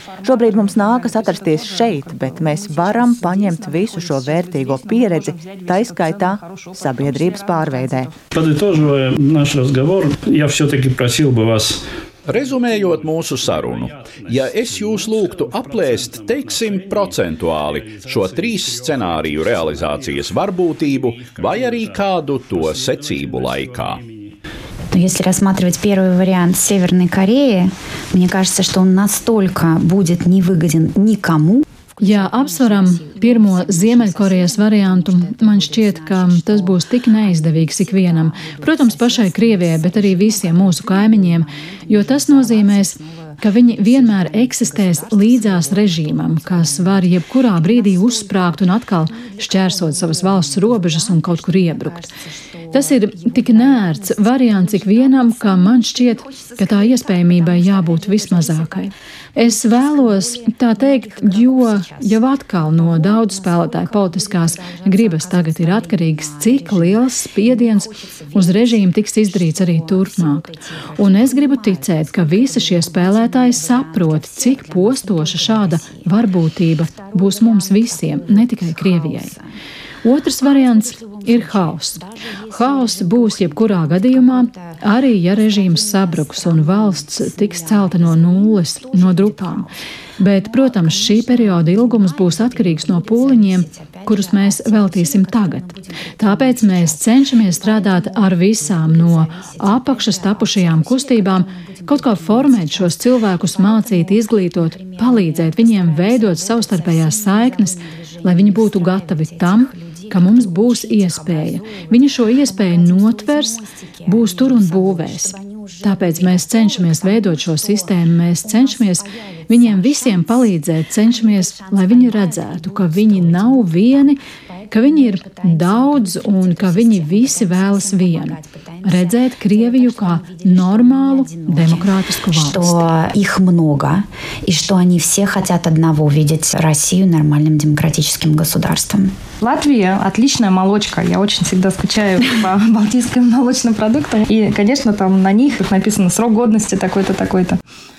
Šobrīd mums nākas atrasties šeit, bet mēs varam paņemt visu šo vērtīgo pieredzi, tā izskaitā sabiedrības pārveidē. Подытоживая наш разговор, я все-таки просил бы вас Rezumējot mūsu sarunu, ja es jūs lūgtu aplēst, teiksim, procentuāli šo trīs scenāriju realizācijas varbūtību vai arī kādu to secību laikā. Nu, если рассматривать первый вариант Северной Кореи, мне кажется, что он настолько будет невыгоден никому, Ja apsveram pirmo Ziemeļkorejas variantu, man šķiet, ka tas būs tik neizdevīgs ikvienam, protams, pašai Krievijai, bet arī visiem mūsu kaimiņiem, jo tas nozīmēs, ka viņi vienmēr eksistēs līdzās režīmam, kas var jebkurā brīdī uzsprāgt un atkal šķērsot savas valsts robežas un kaut kur iebrukt. Tas ir tik nērts variants ikvienam, ka man šķiet, ka tā iespējamībai jābūt vismazākai. Es vēlos tā teikt, jo jau atkal no daudzu spēlētāju politiskās gribas tagad ir atkarīgs, cik liels spiediens uz režīmu tiks izdarīts arī turpmāk. Un es gribu ticēt, ka visi šie spēlētāji saprot, cik postoša šāda varbūtība būs mums visiem, ne tikai Krievijai. Otrs variants ir haoss. Haoss būs jebkurā gadījumā, arī ja režīms sabruks un valsts tiks celta no nulles, no drupām. Bet, protams, šī perioda ilgums būs atkarīgs no pūliņiem, kurus mēs veltīsim tagad. Tāpēc mēs cenšamies strādāt ar visām no apakšas tapušajām kustībām, kaut kā formēt šos cilvēkus, mācīt, izglītot, palīdzēt viņiem veidot savstarpējās saiknes, lai viņi būtu gatavi tam, ka mums būs iespēja. Viņi šo iespēju notvers, būs tur un būvēs. Tāpēc mēs cenšamies veidot šo sistēmu, mēs cenšamies viņiem visiem palīdzēt, cenšamies, lai viņi redzētu, ka viņi nav vieni, ka viņi ir daudz un ka viņi visi vēlas vienu – redzēt Krieviju kā демократическую власть. что их много, и что они все хотят одного – видеть Россию нормальным демократическим государством. Латвия отличная молочка. Я очень всегда скучаю по балтийским молочным продуктам. И, конечно, там на них написано срок годности такой-то, такой-то.